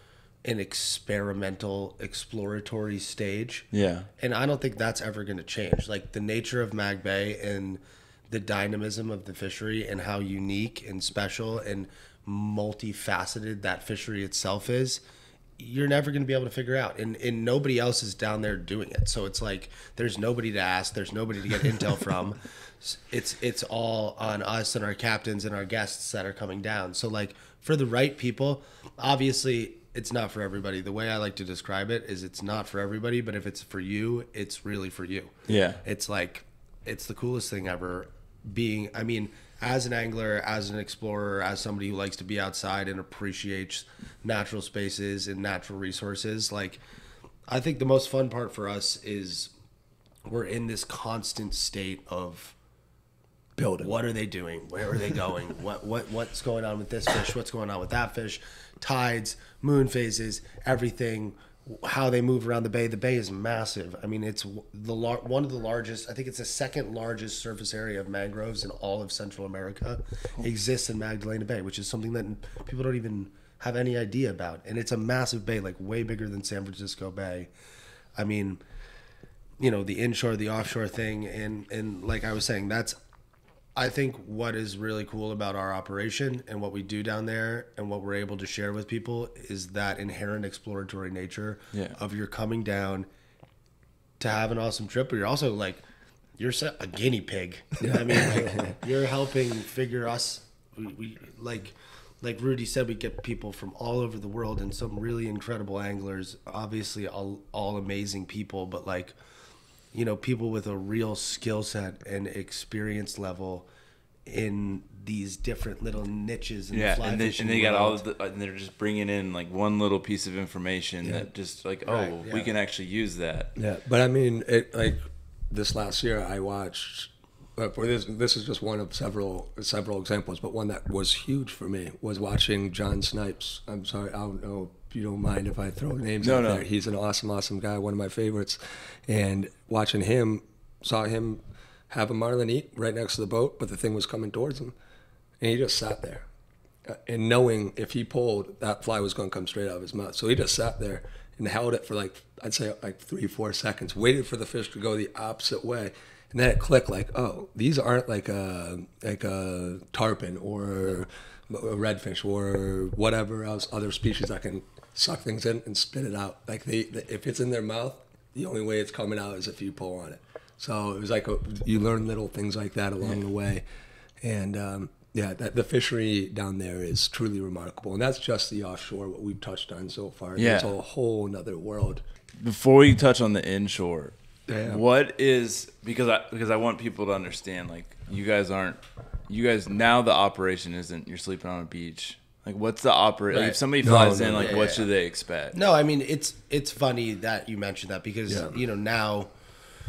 an experimental, exploratory stage. Yeah. And I don't think that's ever going to change. Like the nature of Mag Bay and the dynamism of the fishery and how unique and special and multifaceted that fishery itself is, you're never going to be able to figure out. And, and nobody else is down there doing it. So it's like there's nobody to ask, there's nobody to get intel from. It's it's all on us and our captains and our guests that are coming down. So like for the right people, obviously it's not for everybody. The way I like to describe it is it's not for everybody, but if it's for you, it's really for you. Yeah. It's like it's the coolest thing ever being I mean, as an angler, as an explorer, as somebody who likes to be outside and appreciates natural spaces and natural resources, like I think the most fun part for us is we're in this constant state of Building. what are they doing? Where are they going? what what what's going on with this fish? What's going on with that fish? Tides, moon phases, everything. How they move around the bay. The bay is massive. I mean, it's the lar- one of the largest. I think it's the second largest surface area of mangroves in all of Central America. Exists in Magdalena Bay, which is something that people don't even have any idea about. And it's a massive bay, like way bigger than San Francisco Bay. I mean, you know the inshore the offshore thing and and like i was saying that's i think what is really cool about our operation and what we do down there and what we're able to share with people is that inherent exploratory nature Yeah. of you're coming down to have an awesome trip but you're also like you're a guinea pig i mean like, you're helping figure us we, we like like rudy said we get people from all over the world and some really incredible anglers obviously all, all amazing people but like you know people with a real skill set and experience level in these different little niches in the Yeah, fly and they, and they got all of the, and they're just bringing in like one little piece of information that just like, oh, Right, we can actually use that. Yeah, but I mean, it like this last year I watched. Uh, for this, this is just one of several several examples, but one that was huge for me was watching John Snipes. I'm sorry, I don't know if you don't mind if I throw names No, out no. there. He's an awesome, awesome guy, one of my favorites. And watching him, saw him have a marlin eat right next to the boat, but the thing was coming towards him, and he just sat there uh, and knowing if he pulled, that fly was going to come straight out of his mouth. So he just sat there and held it for like I'd say like three, four seconds, waited for the fish to go the opposite way, and then it clicked like, oh, these aren't like a like a tarpon or a redfish or whatever else other species that can suck things in and spit it out. Like they, if it's in their mouth, the only way it's coming out is if you pull on it. So it was like a, you learn little things like that along the way, and um, yeah, that, the fishery down there is truly remarkable, and that's just the offshore what we've touched on so far. Yeah. it's a whole another world. Before we touch on the inshore, Yeah. what is because I because I want people to understand like you guys aren't you guys now the operation isn't you're sleeping on a beach. Like what's the operate? Like, if somebody No, flies no, in, like yeah, what yeah. should they expect? No, I mean it's it's funny that you mentioned that because Yeah. you know now